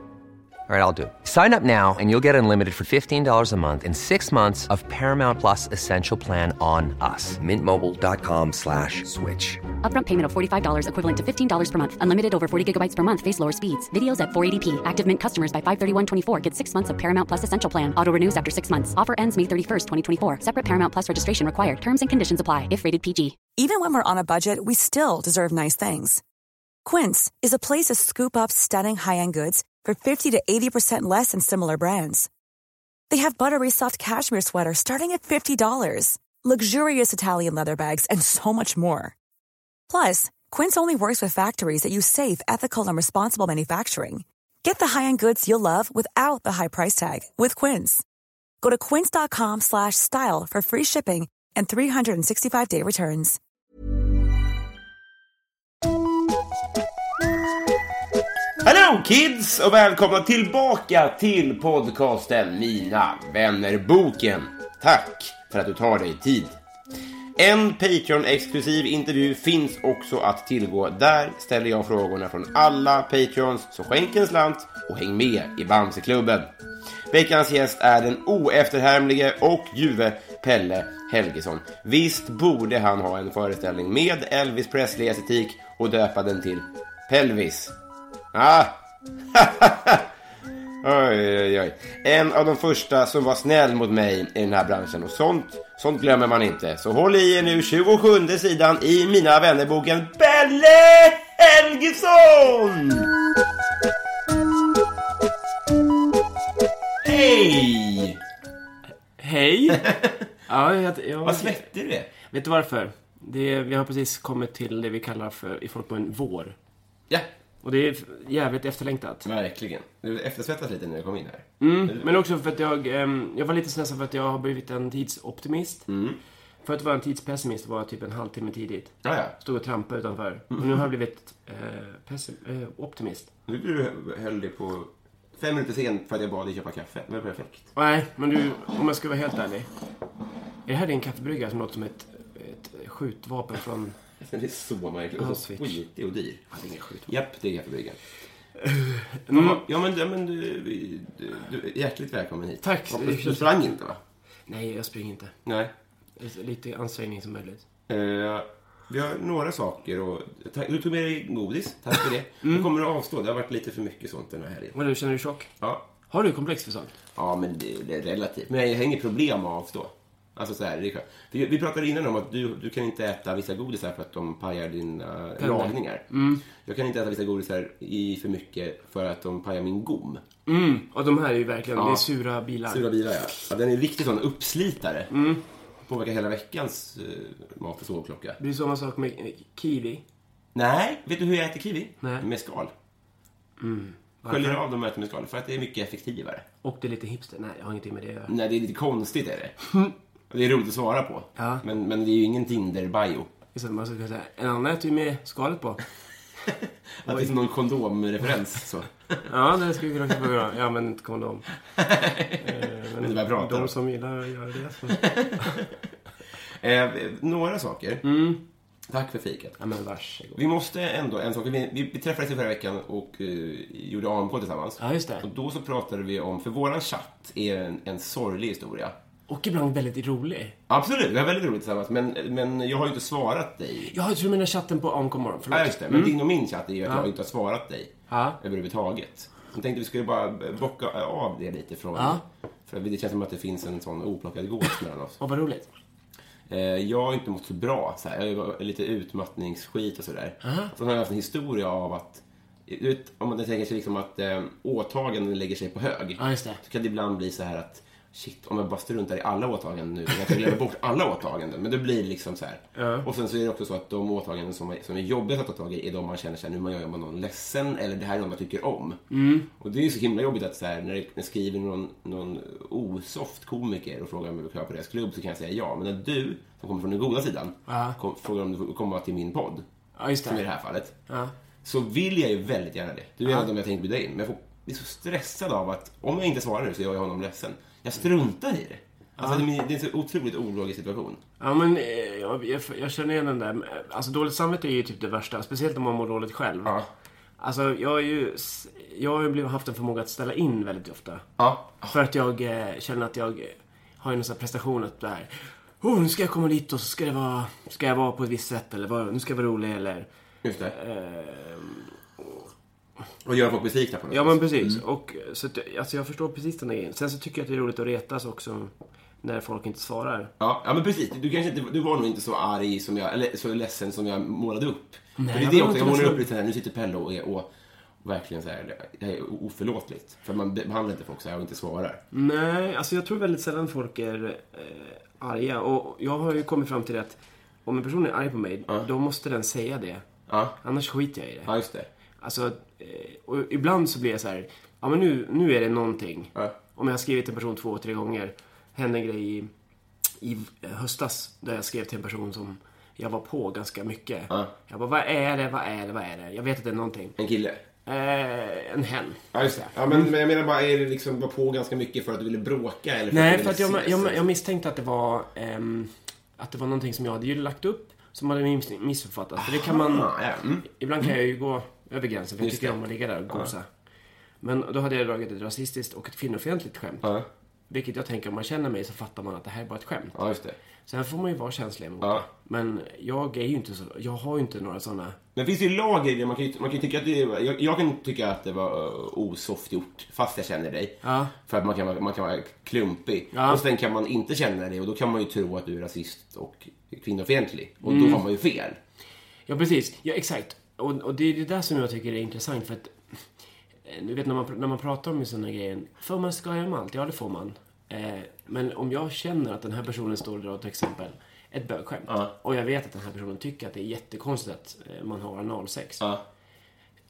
All right, I'll do. it. Sign up now and you'll get unlimited for $15 a month in six months of Paramount Plus Essential Plan on us. Mintmobile.com slash switch. Upfront payment of $45 equivalent to $15 per month. Unlimited over 40 gigabytes per month. Face lower speeds. Videos at 480p. Active Mint customers by 531.24 get six months of Paramount Plus Essential Plan. Auto renews after six months. Offer ends May 31st, 2024. Separate Paramount Plus registration required. Terms and conditions apply if rated PG. Even when we're on a budget, we still deserve nice things. Quince is a place to scoop up stunning high end goods for 50 to 80% less than similar brands. They have buttery soft cashmere sweaters starting at $50, luxurious Italian leather bags, and so much more. Plus, Quince only works with factories that use safe, ethical, and responsible manufacturing. Get the high-end goods you'll love without the high price tag with Quince. Go to quince.com/style slash style for free shipping and 365-day returns. Hello kids och välkomna tillbaka till podcasten Mina vännerboken. Tack för att du tar dig tid. En Patreon-exklusiv intervju finns också att tillgå. Där ställer jag frågorna från alla Patreons, så skänk en slant och häng med i Bamseklubben. Veckans gäst är den oefterhärmlige och ljuve Pelle Helgesson. Visst borde han ha en föreställning med Elvis Presley-estetik och döpa den till Pelvis. Ah! oj, oj, oj. En av de första som var snäll mot mig i den här branschen och sånt, sånt glömmer man inte. Så håll i er nu, 27 sidan i Mina vännerboken Pelle Helgesson! Hej! Hej! Ja, jag, jag, Vad svettig du är. Vet du varför? Det är, vi har precis kommit till det vi kallar för, i folkmun, vår. Ja, Och det är f- jävligt efterlängtat. verkligen. Du eftersvettas lite när jag kom in här. Mm, men också för att jag, ehm, jag var lite stressad för att jag har blivit en tidsoptimist. Förut var jag en tidspessimist och var typ en halvtimme tidigt. Ja, ja. Stod och trampade utanför. Och nu har jag blivit eh, pessim, eh, optimist. Nu du höll dig på fem minuter sent för att jag bad dig köpa kaffe. Det var perfekt. Nej, men du, om jag ska vara helt ärlig. Är det här din kaffebryggare som låter som ett, ett skjutvapen från... Den är så märklig. Och så Auschwitz. skitig och dyr. Ja, det är Eh, ingen skjutvapen. Japp, det är kaffebryggaren. Ja, men, ja, men du, vi- du, du är hjärtligt välkommen hit. Tack. Hoppas du sprang inte, va? Nej, jag springer inte. Nej. Lite ansträngning som möjligt. Eh, vi har några saker och... Tack, du tog med dig godis. Tack för det. Mm. Du kommer att avstå. Det har varit lite för mycket sånt den här helgen. Vadå, känner du tjock? Ja, Har du komplex för sånt? ja men det, det är relativt. Men jag har inget problem med att avstå. Alltså så här, det är skönt. För Vi pratade innan om att du, du kan inte äta vissa godisar för att de pajar dina lagningar. Jag kan inte äta vissa godisar i för mycket för att de pajar min gom. Mm, och de här är ju verkligen, Ja. det är sura bilar. Sura bilar, ja. Mm. ja. Den är en riktig sån uppslitare. Påverkar hela veckans eh, mat och sovklocka. Det är samma sak med eh, kiwi. Nej, vet du hur jag äter kiwi? Nej. Med skal. Mm. Sköljer av dem och äter med skal, för att det är mycket effektivare. Och det är lite hipster. Nej, jag har ingenting med det att göra. Nej, det är lite konstigt är det. Och det är roligt att svara på. Mm. Ja. Men, men det är ju ingen Tinder-bio. Det är så att man ska kunna säga, en annan äter ju med skalet på. Att det är som någon kondomreferens. Så. Ja, det skulle vi kunna få göra. Ja, men inte kondom. Men det bara pratar. De som gillar att göra det. Så. Eh, några saker. Mm. Tack för fikat. Ja, men varsågod. Vi måste ändå, en sak. Vi, vi vi träffades i förra veckan och eh, gjorde AMK tillsammans. Ja, just Och det. då så pratade vi om, för våran chatt är en, en sorglig historia. Och ibland väldigt rolig. Absolut, vi har väldigt roligt tillsammans, men, men jag har ju inte svarat dig. Ja, jag tror du menar chatten på AMK morgon. Förlåt. Ja, just det. Men din och min chatt är ju att jag inte har svarat dig Mm. Ja. överhuvudtaget. Jag tänkte vi skulle bara bocka av det lite från... Ja. För det känns som att det finns en sån oplockad gås mellan oss. Och vad roligt. Eh, jag har inte mått så bra. Så här. Jag har lite utmattningsskit och sådär. Sen har jag haft en historia av att du vet, om man tänker sig liksom att eh, åtaganden lägger sig på hög. Ja, just det. Så kan det ibland bli så här att shit, om jag bara struntar i alla åtaganden nu. Jag kan glömma bort alla åtaganden. Men det blir det liksom så här. Och sen så är det också så att de åtaganden som, är- som är jobbiga att ta tag i är de man känner så här, nu man gör man någon ledsen eller det här är någon man tycker om. Och det är ju så himla jobbigt att så här, när det när skriver någon, någon osoft komiker och frågar om jag vill köra på deras klubb så kan jag säga ja. Men när du, som kommer från den goda sidan, Ja. kom, frågar om du får komma till min podd, Ja, just som i det det. här fallet, Ja. så vill jag ju väldigt gärna det. Du är en av dem jag tänkte bjuda in. Men jag får, blir så stressad av att om jag inte svarar nu så gör jag honom ledsen. Jag struntar i det. Alltså, det är- det är en så otroligt ologisk situation. Ja, men eh, jag, jag, jag känner igen den där. Alltså dåligt samvete är ju typ det värsta. Speciellt om man mår dåligt själv. Ja. Alltså jag är ju... s- Jag har ju blivit, haft en förmåga att ställa in väldigt ofta. Ja. För att jag eh, känner att jag eh, har ju någon sån här prestation att det här... Oh, nu ska jag komma dit och så ska det vara... Ska jag vara på ett visst sätt eller vad, nu ska jag vara rolig eller... Eh, Just det. Och göra folk besvikna på något Ja vis. men precis. Och, så att, alltså, jag förstår precis den där grejen. Sen så tycker jag att det är roligt att retas också när folk inte svarar. Ja, ja men precis. Du, kanske inte, du var nog inte så arg som jag, eller så ledsen som jag målade upp. Nej, För det jag är det var också, inte jag målar ledsen. upp lite här, nu sitter Pelle och är och, och verkligen så här, det är oförlåtligt. För man behandlar inte folk så här och inte svarar. Nej, alltså jag tror väldigt sällan folk är eh, arga. Och jag har ju kommit fram till det att om en person är arg på mig, då måste den säga det. Ja, Annars skiter jag i det. ja just det. Alltså, eh, och ibland så blir jag så här, ja men nu, nu är det någonting. Ja. Om jag har skrivit till en person två, tre gånger. Hände en grej i, i höstas där jag skrev till en person som jag var på ganska mycket. Ja. Jag bara, vad är det, vad är det, vad är det? Jag vet att det är någonting. En kille. Eh, en hen. Ja, just det. Ja, men, men jag menar bara, är det liksom, var på ganska mycket för att du ville bråka eller för Nej, du för att ville jag, ses, jag, eller? jag misstänkte att det var ehm, att det var någonting som jag hade ju lagt upp som hade miss, missuppfattat. För det kan man... Ah, ja. mm. Ibland kan jag ju gå över gränsen för jag Just tycker det. om att ligga där och gosa. Men då hade jag dragit ett rasistiskt och ett kvinnofientligt skämt. ja. Vilket jag tänker, om man känner mig så fattar man att det här är bara ett skämt. ja, just det. Sen får man ju vara känslig mot Ja. det. Men jag är ju inte så... Jag har ju inte några sådana... Men finns det ju lager i det. Man kan ju, man kan ju tycka att det är, jag, jag kan tycka att det var eh, osoft gjort, fast jag känner dig. Ja. För att man kan, vara- man kan vara klumpig. Ja. Och sen kan man inte känna dig och då kan man ju tro att du är rasist och kvinnofientlig. Och Mm. då har man ju fel. Ja, precis. Ja, exakt. Och, och det är det där som jag tycker är intressant för att... eh, Du vet när man, pr- när man pratar om sådana grejer. Får man skoja med allt? Ja, det får man. Eh, men om jag känner att den här personen står och drar till exempel ett bögskämt. Och jag vet att den här personen tycker att det är jättekonstigt att eh, man har analsex. eh, Ja. Mm.